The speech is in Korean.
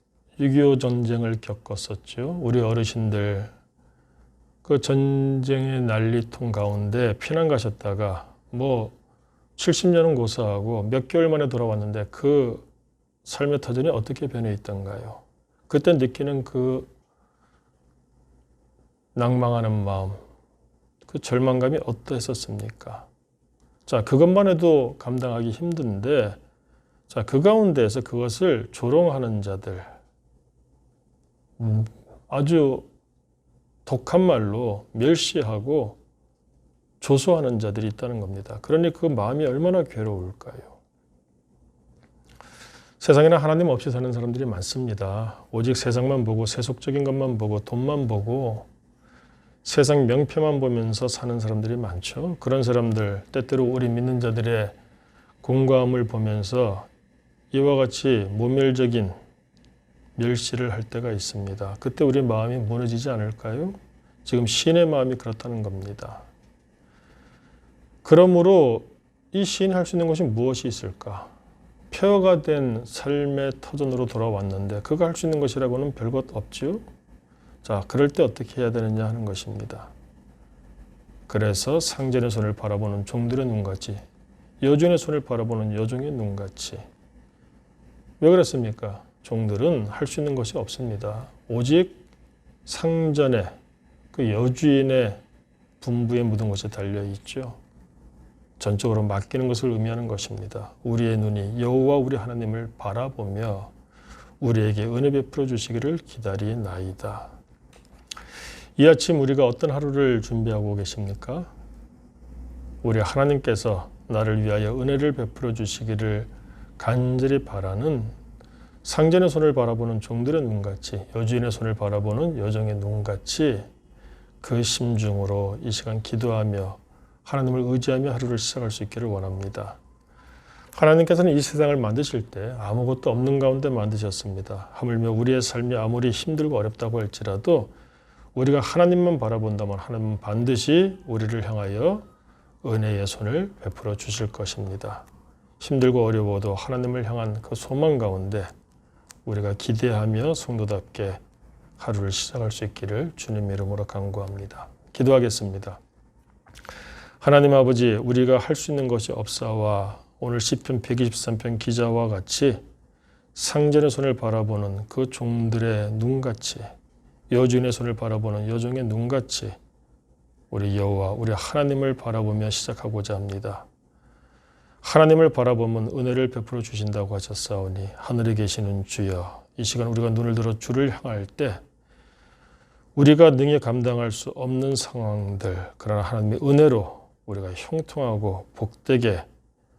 6.25 전쟁을 겪었었죠. 우리 어르신들 그 전쟁의 난리통 가운데 피난 가셨다가 뭐 70년은 고사하고 몇 개월 만에 돌아왔는데 그 삶의 터전이 어떻게 변해 있던가요? 그때 느끼는 그 낭망하는 마음, 그 절망감이 어떠했었습니까? 자, 그것만 해도 감당하기 힘든데, 자, 그 가운데에서 그것을 조롱하는 자들, 음, 아주 독한 말로 멸시하고 조소하는 자들이 있다는 겁니다. 그러니 그 마음이 얼마나 괴로울까요? 세상에는 하나님 없이 사는 사람들이 많습니다. 오직 세상만 보고 세속적인 것만 보고 돈만 보고 세상 명패만 보면서 사는 사람들이 많죠. 그런 사람들 때때로 우리 믿는 자들의 공감을 보면서 이와 같이 모멸적인 멸시를 할 때가 있습니다. 그때 우리 마음이 무너지지 않을까요? 지금 신의 마음이 그렇다는 겁니다. 그러므로 이 시인이 할 수 있는 것이 무엇이 있을까? 폐허가 된 삶의 터전으로 돌아왔는데 그가 할수 있는 것이라고는 별것 없지요? 자, 그럴 때 어떻게 해야 되느냐 하는 것입니다. 그래서 상전의 손을 바라보는 종들의 눈같이 여종의 손을 바라보는 여종의 눈같이 왜 그렇습니까? 종들은 할 수 있는 것이 없습니다. 오직 상전의 그 여주인의 분부의 묻은 것에 달려 있죠. 전적으로 맡기는 것을 의미하는 것입니다. 우리의 눈이 여호와 우리 하나님을 바라보며 우리에게 은혜 베풀어 주시기를 기다리나이다. 이 아침 우리가 어떤 하루를 준비하고 계십니까? 우리 하나님께서 나를 위하여 은혜를 베풀어 주시기를 간절히 바라는 상전의 손을 바라보는 종들의 눈같이 여주인의 손을 바라보는 여정의 눈같이 그 심중으로 이 시간 기도하며 하나님을 의지하며 하루를 시작할 수 있기를 원합니다. 하나님께서는 이 세상을 만드실 때 아무것도 없는 가운데 만드셨습니다. 하물며 우리의 삶이 아무리 힘들고 어렵다고 할지라도 우리가 하나님만 바라본다면 하나님은 반드시 우리를 향하여 은혜의 손을 베풀어 주실 것입니다. 힘들고 어려워도 하나님을 향한 그 소망 가운데 우리가 기대하며 성도답게 하루를 시작할 수 있기를 주님 이름으로 간구합니다. 기도하겠습니다. 하나님 아버지, 우리가 할 수 있는 것이 없사와 오늘 시편 123편 기자와 같이 상전의 손을 바라보는 그 종들의 눈같이 여주인의 손을 바라보는 여종의 눈같이 우리 여호와 우리 하나님을 바라보며 시작하고자 합니다. 하나님을 바라보면 은혜를 베풀어 주신다고 하셨사오니 하늘에 계시는 주여 이 시간 우리가 눈을 들어 주를 향할 때 우리가 능히 감당할 수 없는 상황들 그러나 하나님의 은혜로 우리가 형통하고 복되게